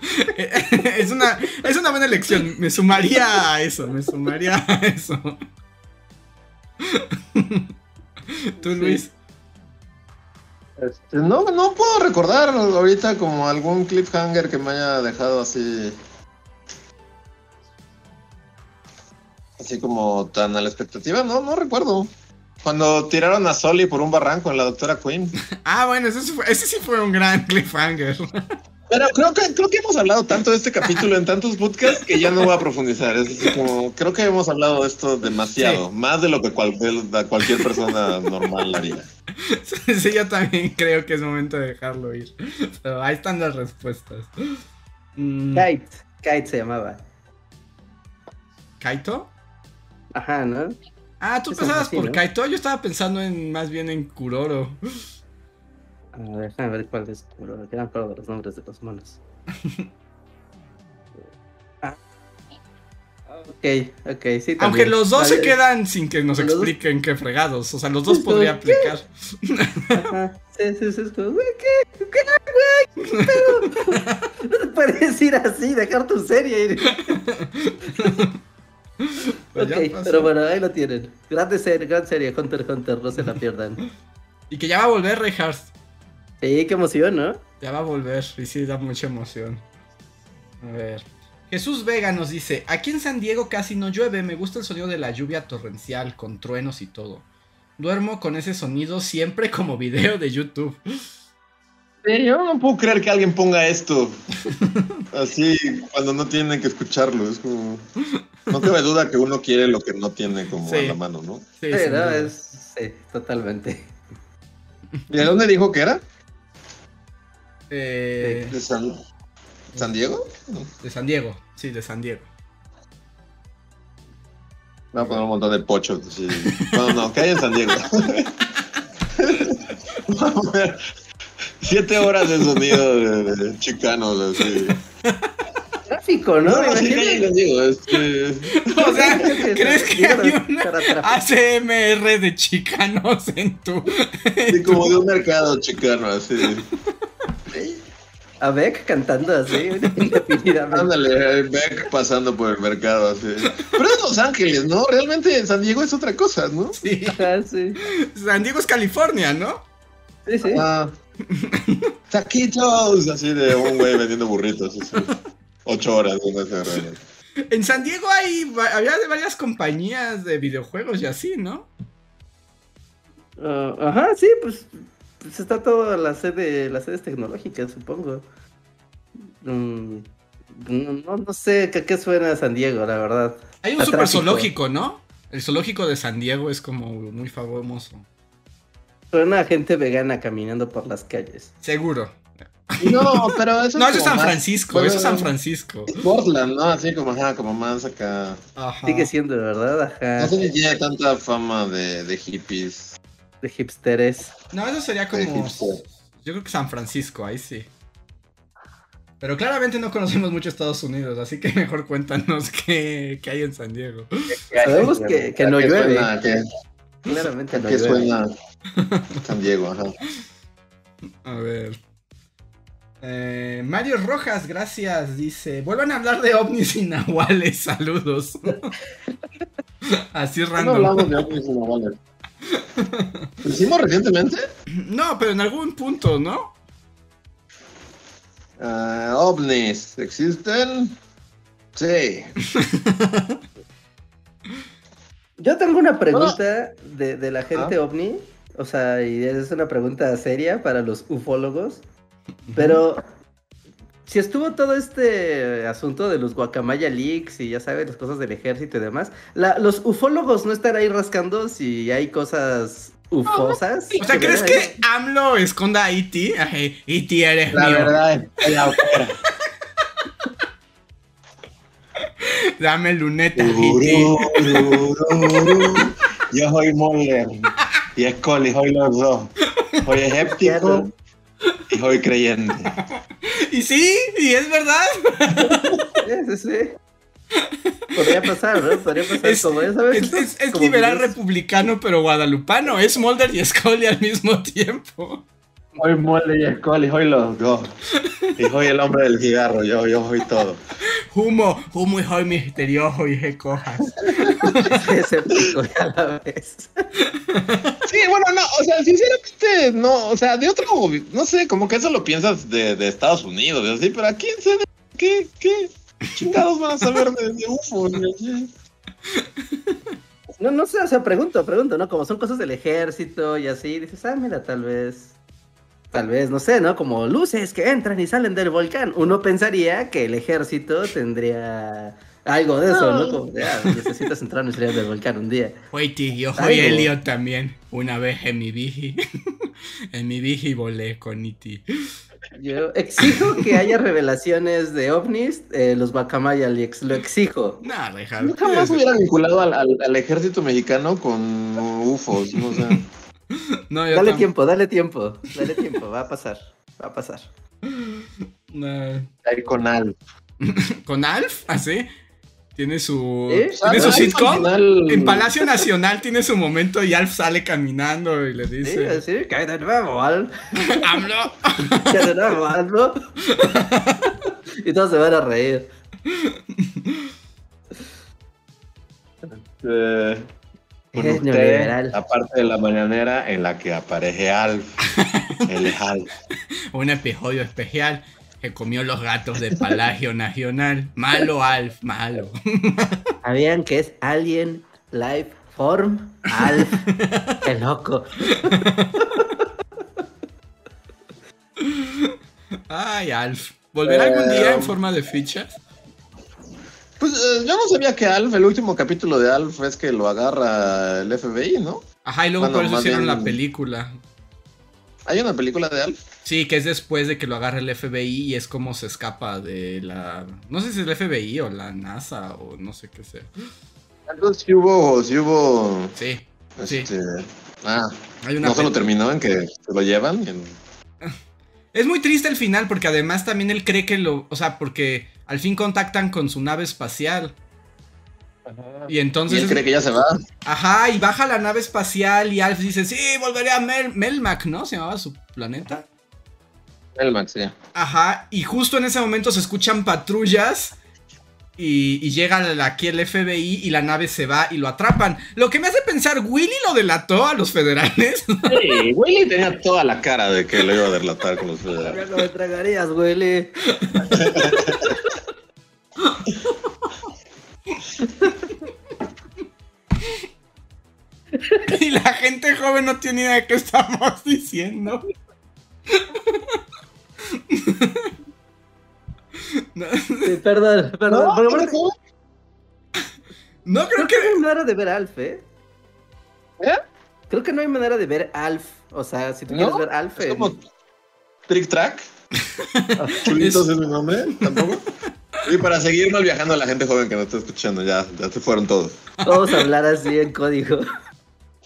es, una, es una buena elección. Me sumaría a eso. Me sumaría a eso. ¿Tú, Luis? Este, no, no puedo recordar ahorita como algún cliffhanger que me haya dejado así. Así como tan a la expectativa, no, no recuerdo. Cuando tiraron a Soli por un barranco en la doctora Queen. Ah, bueno, ese, sí fue- ese sí fue un gran cliffhanger. Pero creo que, creo que hemos hablado tanto de este capítulo en tantos podcasts que ya no voy a profundizar. Es así como, creo que hemos hablado de esto demasiado, más de lo que cualquier, cualquier persona normal haría. Sí, yo también creo que es momento de dejarlo ir. Pero ahí están las respuestas. Mm, Kite. Kite se llamaba. ¿Kaito? Ajá, ¿no? Ah, tú Eso pensabas es así, por ¿no? Kaito. Yo estaba pensando en más bien en Kuroro. A ver, déjame ver cuál es. Pero no me acuerdo de los nombres de los monos. ah. Ok, ok, sí. Aunque también. los dos se Vale. quedan sin que nos dos- expliquen qué fregados. O sea, los dos podría aplicar. Ajá, sí, sí, sí, es como, güey, ¿qué? ¿Qué, güey? ¿Qué pedo? No te puedes ir así, dejar tu serie. Pues ok, pero bueno, ahí lo tienen. Grande serie, gran serie, Hunter x Hunter, no se la pierdan. Y que ya va a volver, Reinhardt. Sí, qué emoción, ¿no? Ya va a volver. Y sí, da mucha emoción. A ver. Jesús Vega nos dice: Aquí en San Diego casi no llueve. Me gusta el sonido de la lluvia torrencial, con truenos y todo. Duermo con ese sonido siempre como video de YouTube. Sí, yo no puedo creer que alguien ponga esto así cuando no tiene que escucharlo. Es como. No cabe duda que uno quiere lo que no tiene como Sí. a la mano, ¿no? Sí, Sí, no, es. Sí, totalmente. ¿Y de dónde dijo que era? Eh, ¿De San, San Diego? de San Diego. Sí, de San Diego. Voy a poner un montón de pochos. así. No, no, que hay en San Diego. Vamos a ver. Siete horas de sonido de, de chicanos, así. Tráfico, ¿no? No, sí que San Diego. este, O sea, que- ¿crees que hay una. ACMR de chicanos en tu. sí, como de un mercado chicano, así. A Beck cantando así, indefinidamente. Ándale, Beck pasando por el mercado, así. Pero es Los Ángeles, ¿no? Realmente San Diego es otra cosa, ¿no? Sí. Ah, sí. San Diego es California, ¿no? Sí, sí. Ah. Taquitos, así de un güey vendiendo burritos, así. Ocho horas de una carrera. En San Diego hay había de varias compañías de videojuegos y así, ¿no? Ah, ajá, sí, pues, pues está toda la sede, las sedes tecnológicas, supongo. Mm, no, no sé ¿qué, qué suena a San Diego, la verdad. Hay un A super zoológico, ¿no? El zoológico de San Diego es como muy famoso. Suena a gente vegana caminando por las calles. Seguro. No, pero eso No, eso es San más- Francisco, eso es San Francisco. Portland, ¿no? Así como, ajá, como más acá. Ajá. Sigue siendo, ¿verdad? Ajá. No sé si tiene tanta fama de, de hippies. De hipsteres. No, eso sería como. Yo creo que San Francisco, ahí sí. Pero claramente no conocemos mucho Estados Unidos, así que mejor cuéntanos qué, qué hay en San Diego. Sabemos que, que no ¿A qué llueve. ¿Qué, Claramente a no qué suena San Diego? Ajá. A ver. Eh, Mario Rojas, gracias. Dice: Vuelvan a hablar de ovnis y nahuales. Saludos. Así No random. hablamos de ovnis y nahuales. ¿Lo hicimos recientemente? No, pero en algún punto, ¿no? Ah, ovnis, ¿existen? Sí. Yo tengo una pregunta de, de la gente Ah. ovni. O sea, y es una pregunta seria para los ufólogos. Pero si estuvo todo este asunto de los guacamaya leaks y ya sabes, las cosas del ejército y demás, la- los ufólogos no están ahí rascando si hay cosas ufosas. O sea, ¿crees que AMLO esconda a E.T.? E.T. eres La mío. verdad es la Dame lunetas, E.T. Yo soy Moller y Scully, soy los dos. Soy escéptico y soy creyente. Y sí, y es verdad. Sí, sí, sí. Podría pasar, ¿no? Podría pasar. Es, como ya sabes, es- es- es como liberal republicano, pero guadalupano. Es Mulder y Scully al mismo tiempo. Soy Moller y Scully, soy los dos. Y soy el hombre del cigarro, yo, yo soy todo. Humo, humo y hoy misterioso y je cojas. escéptico a la vez. Sí, bueno, no, o sea, sinceramente, no, o sea, de otro, no sé, como que eso lo piensas de, de Estados Unidos, y así, pero aquí en CDMX, ¿qué, qué chingados van a saber de, de UFO? No, no sé, o sea, pregunto, pregunto, ¿no? Como son cosas del ejército y así, dices, ah, mira, tal vez, tal vez, no sé, ¿no? Como luces que entran y salen del volcán. Uno pensaría que el ejército tendría algo de eso, ¿no? Como, de, ah, necesitas entrar y salir del volcán un día. Oye, yo soy. Elliot también. Una vez en mi Vigi. en mi Vigi volé con E Iti. Yo exijo que haya revelaciones de ovnis, eh, los Bacamaya, lo ex- lo exijo. Nah. Nunca más hubiera vinculado al, al, al ejército mexicano con UFOs, ¿no? O sea, No, yo Dale tam- tiempo, dale tiempo, dale tiempo, va a pasar, va a pasar. No. ahí con Al. ¿Con Alf? ¿Así? Tiene su. ¿Eh? ¿Tiene su sitcom? final- En Palacio Nacional tiene su momento y Alf sale caminando y le Sí, dice. sí, cae de nuevo, Al. ¡AMLO! Cae de nuevo, Al, ¿no? y todos se van a reír. Eh, con Es usted, neoliberal. la parte de la mañanera en la que aparece Alf. El Alf. Un episodio especial que comió los gatos de Palacio Nacional. Malo, Alf, malo. ¿Sabían que es Alien Life Form? Alf. Qué loco. Ay, Alf. ¿Volverá algún día en Eh, forma de fichas? Pues eh, yo no sabía que Alf, el último capítulo de Alf es que lo agarra el FBI, ¿no? Ajá, y luego bueno, por eso hicieron bien- la película. ¿Hay una película de Alf? Sí, que es después de que lo agarra el FBI y es como se escapa de la... No sé si es el FBI o la NASA o no sé qué sea. Entonces sí hubo, sí hubo. Sí, sí. Este, ah, Hay una no solo terminó en que se lo llevan. en- Es muy triste el final porque además también él cree que lo... O sea, porque al fin contactan con su nave espacial. Y Y entonces... él cree que ya se va. Ajá, y baja la nave espacial y Alf dice, sí, volveré a Mel Melmac, ¿no? Se llamaba su planeta. El Max, sí. Ajá, y justo en ese momento se escuchan patrullas y, y llega la- aquí el FBI y la nave se va y lo atrapan. Lo que me hace pensar, ¿Willy lo delató a los federales? Sí, Willy tenía toda la cara de que lo iba a derlatar con los federales. Ya no me tragarías, Willy. y la gente joven no tiene idea de qué estamos diciendo. no, Sí, perdón, perdón. No, creo creo que que... no hay manera de ver Alf, ¿eh? ¿Eh? Creo que no hay manera de ver Alf. O sea, si tú ¿No? quieres ver Alf. Es en- como Trick Track. Chulitos es mi nombre, tampoco. Y para seguir mal viajando a la gente joven que no está escuchando, ya, ya se fueron todos. Vamos a hablar así en código.